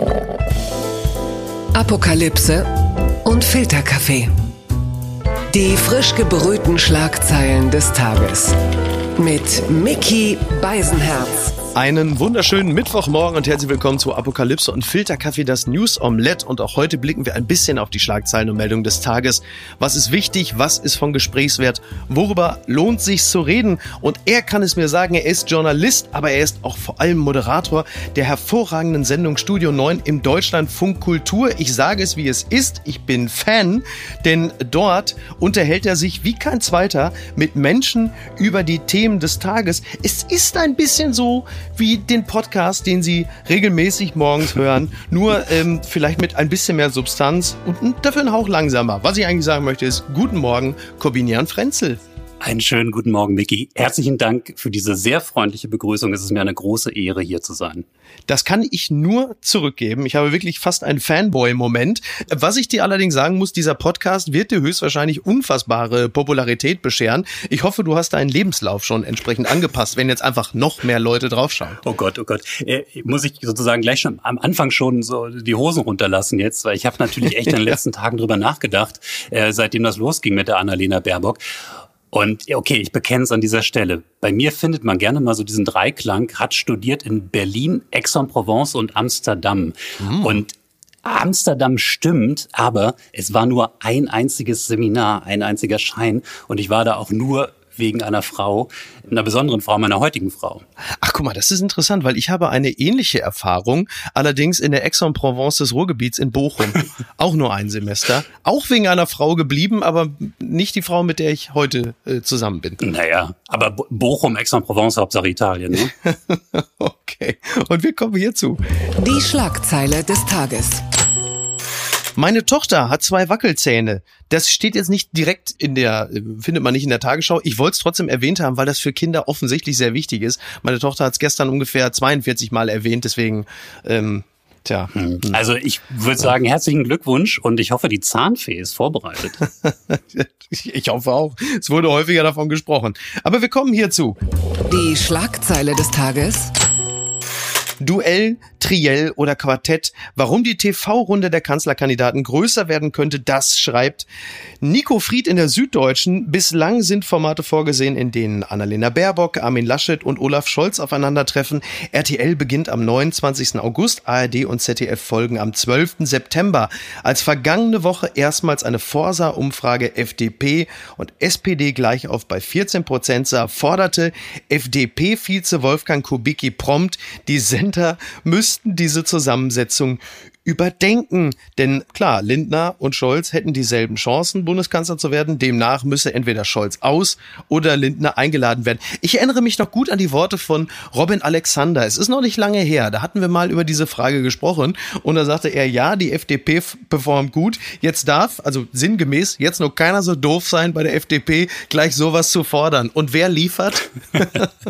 Apokalypse und Filterkaffee. Die frisch gebrühten Schlagzeilen des Tages. Mit Mickey Beisenherz. Einen wunderschönen Mittwochmorgen und herzlich willkommen zu Apokalypse und Filterkaffee, das News Omelette. Und auch heute blicken wir ein bisschen auf die Schlagzeilen und Meldungen des Tages. Was ist wichtig? Was ist von Gesprächswert? Worüber lohnt sich zu reden? Und er kann es mir sagen, er ist Journalist, aber er ist auch vor allem Moderator der hervorragenden Sendung Studio 9 im Deutschlandfunk Kultur. Ich sage es, wie es ist. Ich bin Fan, denn dort unterhält er sich wie kein zweiter mit Menschen über die Themen des Tages. Es ist ein bisschen so, wie den Podcast, den Sie regelmäßig morgens hören, nur ähm, vielleicht mit ein bisschen mehr Substanz und dafür ein Hauch langsamer. Was ich eigentlich sagen möchte ist, guten Morgen, Corbinian Frenzel. Einen schönen guten Morgen, Micky. Herzlichen Dank für diese sehr freundliche Begrüßung. Es ist mir eine große Ehre, hier zu sein. Das kann ich nur zurückgeben. Ich habe wirklich fast einen Fanboy-Moment. Was ich dir allerdings sagen muss, dieser Podcast wird dir höchstwahrscheinlich unfassbare Popularität bescheren. Ich hoffe, du hast deinen Lebenslauf schon entsprechend angepasst, wenn jetzt einfach noch mehr Leute draufschauen. Oh Gott, oh Gott. Äh, muss ich sozusagen gleich schon am Anfang schon so die Hosen runterlassen jetzt, weil ich habe natürlich echt in den letzten Tagen drüber nachgedacht, äh, seitdem das losging mit der Annalena Baerbock. Und okay, ich bekenne es an dieser Stelle. Bei mir findet man gerne mal so diesen Dreiklang, hat studiert in Berlin, Aix-en-Provence und Amsterdam. Mhm. Und Amsterdam stimmt, aber es war nur ein einziges Seminar, ein einziger Schein. Und ich war da auch nur wegen einer Frau, einer besonderen Frau, meiner heutigen Frau. Ach, guck mal, das ist interessant, weil ich habe eine ähnliche Erfahrung, allerdings in der Aix-en-Provence des Ruhrgebiets in Bochum. auch nur ein Semester. Auch wegen einer Frau geblieben, aber nicht die Frau, mit der ich heute äh, zusammen bin. Naja, aber Bochum, Aix-en-Provence, Hauptsache Italien, ne? okay. Und wir kommen hierzu. Die Schlagzeile des Tages. Meine Tochter hat zwei Wackelzähne. Das steht jetzt nicht direkt in der, findet man nicht in der Tagesschau. Ich wollte es trotzdem erwähnt haben, weil das für Kinder offensichtlich sehr wichtig ist. Meine Tochter hat es gestern ungefähr 42 Mal erwähnt, deswegen ähm, Tja. Also ich würde sagen, herzlichen Glückwunsch und ich hoffe, die Zahnfee ist vorbereitet. ich hoffe auch. Es wurde häufiger davon gesprochen. Aber wir kommen hierzu. Die Schlagzeile des Tages. Duell, Triell oder Quartett. Warum die TV-Runde der Kanzlerkandidaten größer werden könnte, das schreibt Nico Fried in der Süddeutschen. Bislang sind Formate vorgesehen, in denen Annalena Baerbock, Armin Laschet und Olaf Scholz aufeinandertreffen. RTL beginnt am 29. August, ARD und ZDF folgen am 12. September. Als vergangene Woche erstmals eine Forsa-Umfrage FDP und SPD gleich auf bei 14 Prozent sah, forderte FDP-Vize Wolfgang Kubicki prompt, die Sender müssten diese Zusammensetzung überdenken. Denn klar, Lindner und Scholz hätten dieselben Chancen, Bundeskanzler zu werden. Demnach müsse entweder Scholz aus oder Lindner eingeladen werden. Ich erinnere mich noch gut an die Worte von Robin Alexander. Es ist noch nicht lange her. Da hatten wir mal über diese Frage gesprochen. Und da sagte er, ja, die FDP performt gut. Jetzt darf, also sinngemäß, jetzt nur keiner so doof sein, bei der FDP gleich sowas zu fordern. Und wer liefert?